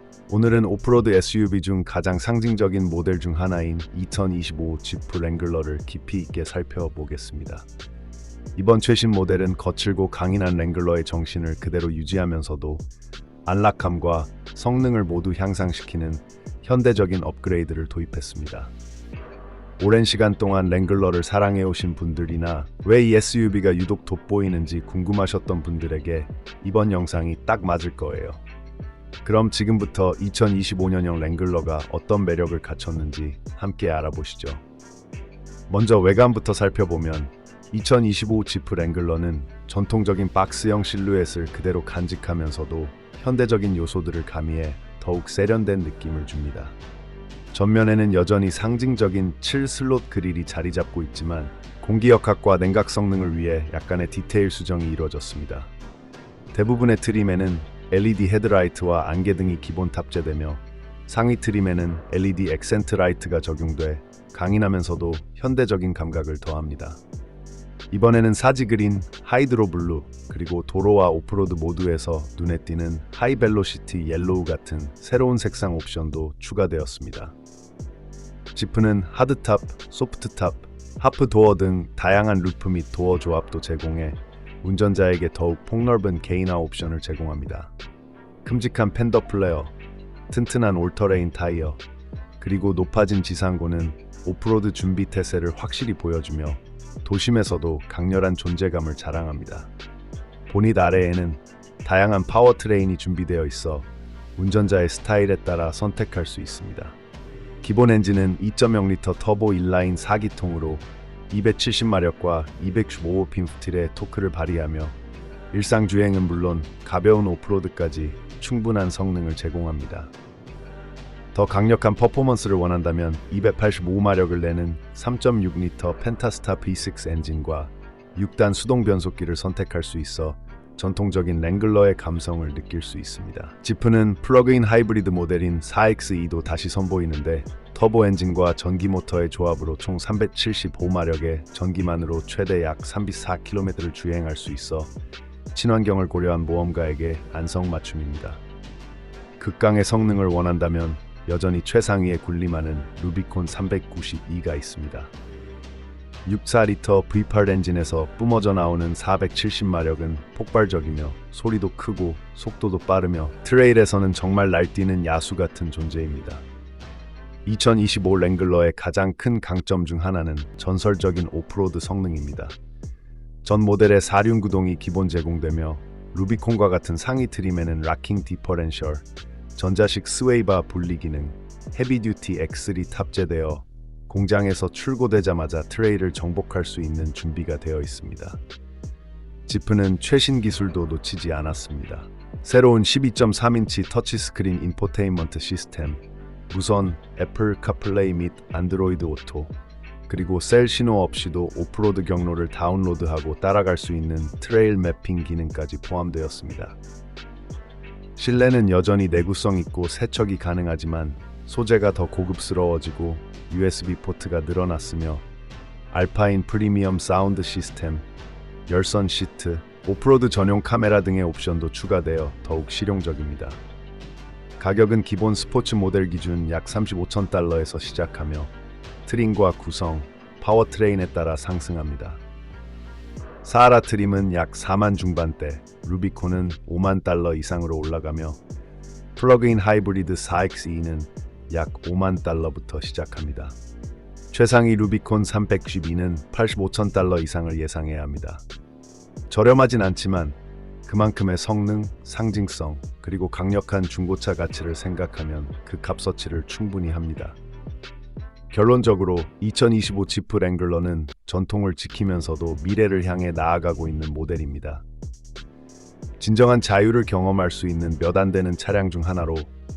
오늘은 오프로드 SUV 중 가장 상징적인 모델 중 하나인 2025 지프 랭글러를 깊이 있게 살펴보겠습니다. 이번 최신 모델은 거칠고 강인한 랭글러의 정신을 그대로 유지하면서도 안락함과 성능을 모두 향상시키는 현대적인 업그레이드를 도입했습니다. 오랜 시간 동안 랭글러를 사랑해 오신 분들이나 왜 이 SUV가 유독 돋보이는지 궁금하셨던 분들에게 이번 영상이 딱 맞을 거예요. 그럼 지금부터 2025년형 랭글러가 어떤 매력을 갖췄는지 함께 알아보시죠. 먼저 외관부터 살펴보면 2025 지프 랭글러는 전통적인 박스형 실루엣을 그대로 간직하면서도 현대적인 요소들을 가미해 더욱 세련된 느낌을 줍니다. 전면에는 여전히 상징적인 7슬롯 그릴이 자리 잡고 있지만 공기 역학과 냉각 성능을 위해 약간의 디테일 수정이 이루어졌습니다. 대부분의 트림에는 LED 헤드라이트와 안개 등이 기본 탑재되며 상위 트림에는 LED 액센트 라이트가 적용돼 강인하면서도 현대적인 감각을 더합니다. 이번에는 사지 그린, 하이드로 블루, 그리고 도로와 오프로드 모두에서 눈에 띄는 하이벨로시티 옐로우 같은 새로운 색상 옵션도 추가되었습니다. 지프는 하드탑, 소프트탑, 하프 도어 등 다양한 루프 및 도어 조합도 제공해 운전자에게 더욱 폭넓은 개인화 옵션을 제공합니다. 큼직한 펜더 플레어, 튼튼한 올터레인 타이어, 그리고 높아진 지상고는 오프로드 준비 태세를 확실히 보여주며 도심에서도 강렬한 존재감을 자랑합니다. 보닛 아래에는 다양한 파워트레인이 준비되어 있어 운전자의 스타일에 따라 선택할 수 있습니다. 기본 엔진은 2.0L 터보 인라인 4기통으로 270마력과 215핀 푸틸의 토크를 발휘하며 일상 주행은 물론 가벼운 오프로드까지 충분한 성능을 제공합니다. 더 강력한 퍼포먼스를 원한다면 285마력을 내는 3.6L 펜타스타 V6 엔진과 6단 수동 변속기를 선택할 수 있어 전통적인 랭글러의 감성을 느낄 수 있습니다. 지프는 플러그인 하이브리드 모델인 4X2도 다시 선보이는데 터보 엔진과 전기 모터의 조합으로 총 375마력의 전기만으로 최대 약 34km를 주행할 수 있어 친환경을 고려한 모험가에게 안성맞춤입니다. 극강의 성능을 원한다면 여전히 최상위에 군림하는 루비콘 392가 있습니다. 6.4리터 V8 엔진에서 뿜어져 나오는 470마력은 폭발적이며 소리도 크고 속도도 빠르며 트레일에서는 정말 날뛰는 야수 같은 존재입니다. 2025 랭글러의 가장 큰 강점 중 하나는 전설적인 오프로드 성능입니다. 전 모델의 4륜 구동이 기본 제공되며 루비콘과 같은 상위 트림에는 락킹 디퍼렌셜, 전자식 스웨이바 분리 기능, 헤비듀티 X3 탑재되어 공장에서 출고되자마자 트레이를 정복할 수 있는 준비가 되어 있습니다. 지프는 최신 기술도 놓치지 않았습니다. 새로운 12.3인치 터치스크린 인포테인먼트 시스템, 무선 애플 카플레이 및 안드로이드 오토, 그리고 셀 신호 없이도 오프로드 경로를 다운로드하고 따라갈 수 있는 트레일 매핑 기능까지 포함되었습니다. 실내는 여전히 내구성 있고 세척이 가능하지만 소재가 더 고급스러워지고 USB 포트가 늘어났으며 알파인 프리미엄 사운드 시스템, 열선 시트, 오프로드 전용 카메라 등의 옵션도 추가되어 더욱 실용적입니다. 가격은 기본 스포츠 모델 기준 약 35천 달러에서 시작하며 트림과 구성, 파워트레인에 따라 상승합니다. 사하라 트림은 약 4만 중반대, 루비콘은 5만 달러 이상으로 올라가며 플러그인 하이브리드 4X2는 약 5만 달러부터 시작합니다. 최상위 루비콘 312는 85천 달러 이상을 예상해야 합니다. 저렴하진 않지만 그만큼의 성능, 상징성, 그리고 강력한 중고차 가치를 생각하면 그 값어치를 충분히 합니다. 결론적으로 2025 지프 랭글러는 전통을 지키면서도 미래를 향해 나아가고 있는 모델입니다. 진정한 자유를 경험할 수 있는 몇 안 되는 차량 중 하나로